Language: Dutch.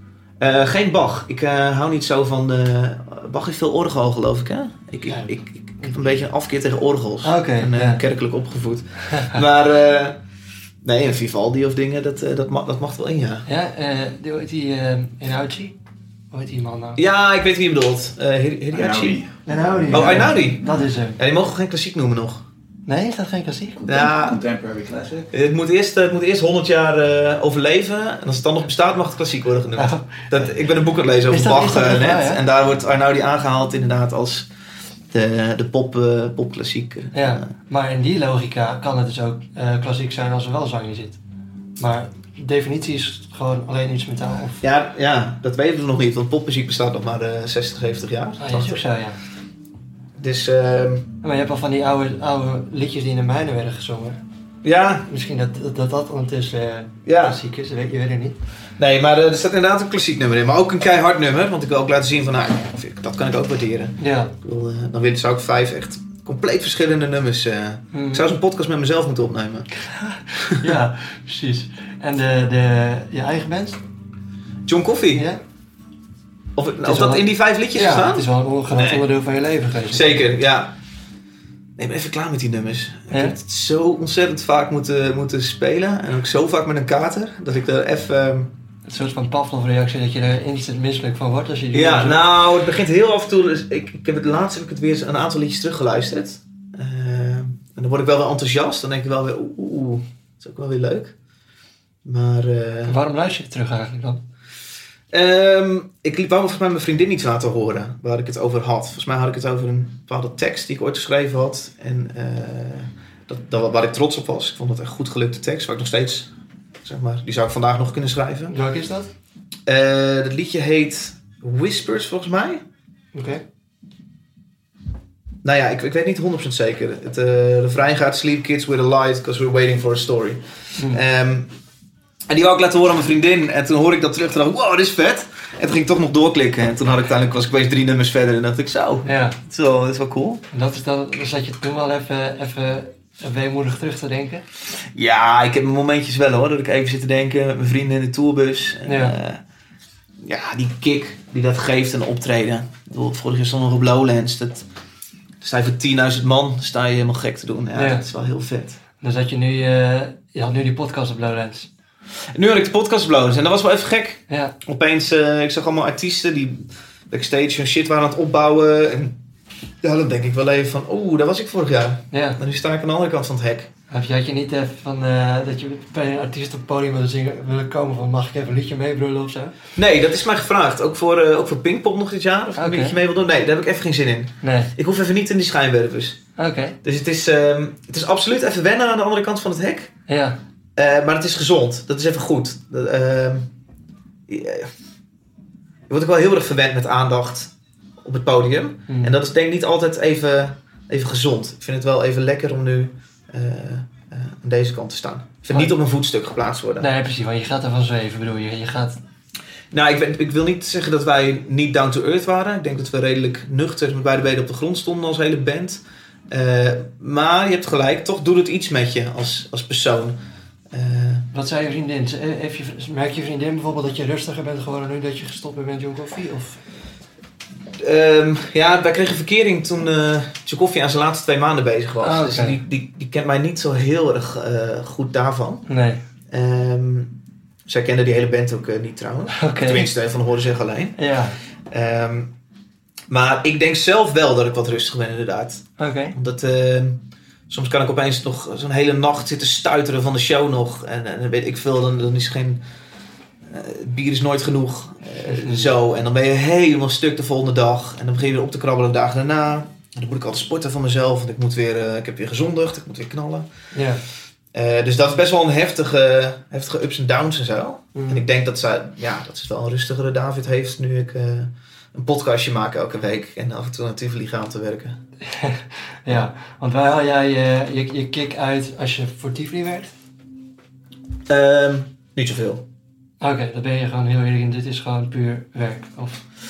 Eh, geen Bach. Ik eh, hou niet zo van... eh, Bach heeft veel orgel, geloof ik, hè? Ik, ik, Ja. ik, ik, ik heb een beetje een afkeer tegen orgels. Ah, oké, Ik ben ja. kerkelijk opgevoed. maar eh, nee, een Vivaldi of dingen, dat, dat, mag, dat mag wel in, ja. Ja, eh die, hoe heet die uh, Einaudi? Hoe heet die man nou? Ja, ik weet wie je bedoelt. Eh Hir- Hiriachi. Einaudi. Oh, Einaudi. Dat is hem. Ja, die mogen we geen klassiek noemen nog. Nee, is dat geen klassiek? Ja, Contemporary classic. het moet eerst, het moet eerst 100 jaar eh, overleven. En als het dan nog bestaat, mag het klassiek worden genoemd. Oh. Dat, ik ben een boek aan het lezen over dat- Bach dat eh, net. waar, ja? En daar wordt Arnaudi aangehaald inderdaad als de, de pop, eh, popklassiek. Ja, maar in die logica kan het dus ook eh, klassiek zijn als er wel zang in zit. Maar de definitie is gewoon alleen instrumentaal. Of... Ja, ja, dat weten we nog niet, want popmuziek bestaat nog maar eh 60, 70 jaar. Ah, ja, is ook zo, ja. Dus ehm, Maar je hebt al van die oude, oude liedjes die in de mijnen werden gezongen. ja, Misschien dat dat, dat, dat ondertussen eh, ja. klassiek is, dat weet, je weet het niet. Nee, maar eh, er staat inderdaad een klassiek nummer in. Maar ook een keihard nummer, want ik wil ook laten zien van, nou, dat kan ik ook waarderen. Ja. Ik wil, eh, dan wil, zou ik vijf echt compleet verschillende nummers... eh, Mhm. Ik zou zo'n podcast met mezelf moeten opnemen. ja, precies. En de, de, je eigen band? John Coffee. Ja? Of, is of wel- dat in die vijf liedjes Ja, staan? het is wel een ongelooflijk Nee. onderdeel van je leven geweest. Zeker, ja. Nee, ben even klaar met die nummers. Ik heb het zo ontzettend vaak moeten, moeten spelen. En ook zo vaak met een kater. Dat ik er even... ehm, Een soort van Pavlov-reactie dat je er instant misselijk van wordt als je die Ja, nou, het begint heel af en toe. Dus ik, ik heb het laatst heb ik het weer een aantal liedjes teruggeluisterd. Eh, en dan word ik wel weer enthousiast. Dan denk ik wel weer, oeh, dat is ook wel weer leuk. Maar eh, Waarom luister je terug eigenlijk dan? Ehm, ik liet wou volgens mij mijn vriendin iets laten horen waar ik het over had. Volgens mij had ik het over een bepaalde tekst die ik ooit geschreven had. En eh, dat, dat, waar ik trots op was. Ik vond het echt goed gelukte tekst, waar ik nog steeds, zeg maar, die zou ik vandaag nog kunnen schrijven. Welk is dat? Eh dat liedje heet Whispers volgens mij. Oké. Nou ja, ik, ik weet niet 100% zeker. Het uh, refrein gaat Sleep kids with a light because we're waiting for a story. Hm. Ehm, en die wou ik laten horen aan mijn vriendin. En toen hoorde ik dat terug. Toen dacht ik, wow, dit is vet. En toen ging ik toch nog doorklikken. En toen had ik uiteindelijk, was ik opeens drie nummers verder. En dacht ik, zo, Ja, wel, dit is wel cool. en dat is dan, zat je toen wel even, even weemoedig terug te denken. Ja, ik heb mijn momentjes wel hoor. Dat ik even zit te denken met mijn vrienden in de tourbus. En, Ja. ja. ja, die kick die dat geeft een optreden. Bedoel, vorig jaar stond nog op Lowlands. Dat, sta je voor 10.000 man, sta je helemaal gek te doen. Ja, Ja. dat is wel heel vet. Dan zat je nu, eh, je had nu die podcast op Lowlands. Nu had ik de podcast blows en dat was wel even gek. Ja, Opeens, eh, ik zag allemaal artiesten die backstage hun shit waren aan het opbouwen. En ja, dan denk ik wel even van, oeh, daar was ik vorig jaar. ja. Maar nu sta ik aan de andere kant van het hek. Heb je, had je niet even van, eh, dat je bij een artiest op het podium wilde zingen, willen komen van mag ik even een liedje meebrullen of zo? Nee, dat is mij gevraagd. Ook voor, eh, ook voor Pinkpop nog dit jaar. Of ik een beetje mee wil doen. Nee, daar heb ik even geen zin in. Nee. Ik hoef even niet in die schijnwerpers. Oké. Dus het is, ehm, het is absoluut even wennen aan de andere kant van het hek. Ja. Eh, maar het is gezond. Dat is even goed. Ehm, je, wordt ook wel heel erg verwend met aandacht op het podium. Hm. En dat is denk ik niet altijd even, even gezond. Ik vind het wel even lekker om nu eh, eh, aan deze kant te staan. Ik vind niet op een voetstuk geplaatst worden. Nee, precies, want je gaat ervan zweven, bedoel je. Je gaat... Nou, ik, ben- ik wil niet zeggen dat wij niet down to earth waren. Ik denk dat we redelijk nuchter met beide benen op de grond stonden als hele band. Maar je hebt gelijk, toch doet het iets met je als, als persoon. Eh, Wat zei je vriendin? Ze- eh, Heeft je, merk je vriendin bijvoorbeeld dat je rustiger bent geworden nu dat je gestopt bent met John Coffee? Of? Ehm, ja, wij kregen verkering toen uh, Tchaikovsky aan zijn laatste twee maanden bezig was. Ah. Dus die, die, die kent mij niet zo heel erg eh, goed daarvan. Nee. Ehm, zij kende die hele band ook niet trouwens. Oké. Tenminste, van horen zeggen alleen. Ja. Ehm, maar ik denk zelf wel dat ik wat rustiger ben inderdaad. Oké. Omdat soms kan ik opeens nog zo'n hele nacht zitten stuiteren van de show nog. En, en dan weet ik veel, dan, dan is geen... eh, bier is nooit genoeg. Eh, zo. En dan ben je helemaal stuk de volgende dag. En dan begin je weer op te krabbelen de dagen daarna. En dan moet ik altijd sporten van mezelf. Want ik, moet weer, eh, ik heb weer gezondigd. Ik moet weer knallen. Ja. Dus dat is best wel een heftige, heftige ups en downs en zo. Mm. En ik denk dat zij, ja, dat ze wel een rustigere David heeft nu ik een podcastje maak elke week. En af en toe naar Tivoli ga om te werken. Ja, want waar haal jij je, je, je kick uit als je voor Tivoli werkt? Ehm, niet zoveel. Oké, dan ben je gewoon heel eerlijk in. Dit is gewoon puur werk. Of,